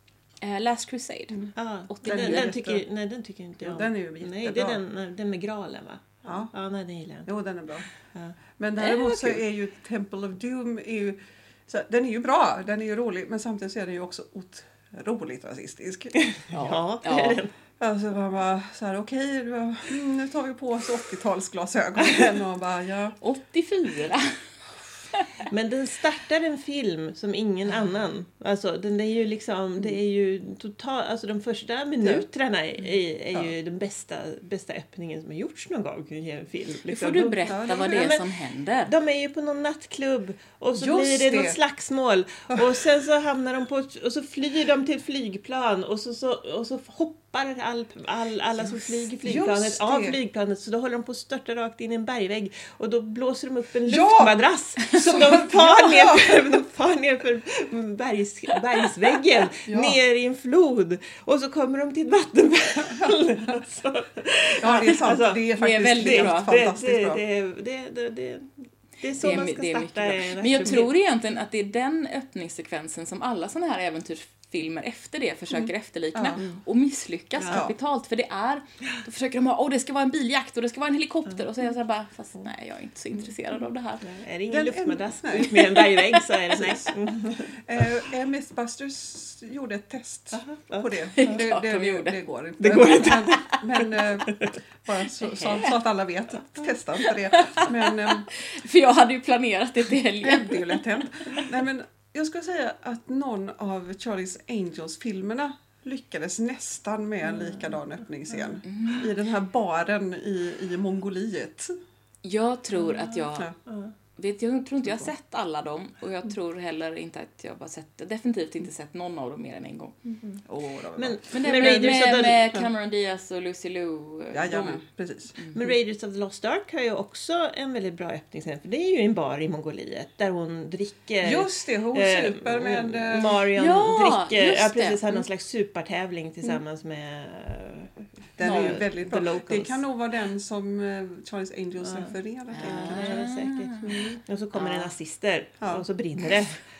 eh, Last Crusade. Ja, Och den, den den, är tycker, nej, den tycker inte Jo, jag om. den är ju Nej, det är jättebra. den, nej, den med graalen va? Ja. Ja, nej den gillar jag inte. Jo, den är bra. Ja. Men Det var däremot så kul. är ju Temple of Doom är ju, så, här, den är ju bra, den är ju rolig, men samtidigt så är den ju också otroligt rasistisk. Ja, det Ja. är den. Alltså man bara så här, okej, du bara, mm, nu tar vi på oss 80-talsglasögon igen och bara ja. 84! Men den startar en film som ingen annan. Alltså den är ju liksom, det är ju total, alltså de första minuterna är, är, är ju den bästa, bästa öppningen som har gjorts någon gång i en film. Nu Liksom. får du De- berätta vad det Ja, är men- som händer. De är ju på någon nattklubb och så Just blir det, något det. slagsmål och sen så hamnar de på ett, och så flyr de till ett flygplan och så, så, och så hoppar all, all, alla som flyger flygplanet just av det. flygplanet så då håller de på att störta rakt in i en bergvägg och då blåser de upp en Ja! luftmadrass så de Ja! far ner för, de far ner för bergs, bergsväggen Ja. ner i en flod och så kommer de till ett vattenfall. Alltså. Ja, det är sant. Alltså, det är faktiskt väldigt helt bra. fantastiskt det, bra. Det, det, det, det, det är så Det är, man my- ska det är mycket starta en bra. Men jag aktion. tror egentligen att det är den öppningssekvensen som alla såna här äventyrsfilmer efter det försöker efterlikna Ja. och misslyckas Ja. kapitalt för det är, då försöker de ha, åh det ska vara en biljakt och det ska vara en helikopter och så är jag såhär bara, fast nej jag är inte så intresserad av det här. Är det ingen Den- luftmadrass nej. med en bergvägg så är det nej. Mm. Eh, eh, Mythbusters gjorde ett test ja. på det. Det är klart de det, gjorde. det går inte. Det går inte. Men, men eh, bara så, så, så att alla vet, testa inte det. Men, eh, För jag hade ju planerat det till Ja, helgen. det är ju lätt hänt. Nej, men jag skulle säga att någon av Charlie's Angels-filmerna lyckades nästan med en likadan öppningsscen. I den här baren i, i Mongoliet. Jag tror att jag, Ja. vet, jag tror inte jag har sett alla dem och jag tror heller inte att jag bara sett, definitivt inte sett någon av dem mer än en gång. Åh, de är Men, bra. Men men, det med, med, Raiders of med, the, Cameron Diaz och Lucy Liu. eh, Jajamän, de- precis. men Raiders of the Lost Ark har ju också en väldigt bra öppningsscen för det är ju en bar i Mongoliet där hon dricker Just det, hon eh, super med... eh, Marion Ja, dricker, just ja det. Mm. precis, har någon slags supertävling tillsammans med... Den är ju Mar- väldigt The bra. Det Locals. kan nog vara den som eh, Charlie's Angels refererar Ah. till. Ja, kanske. det är säkert. Mm. Och så kommer det nazister Ja. och så brinner det.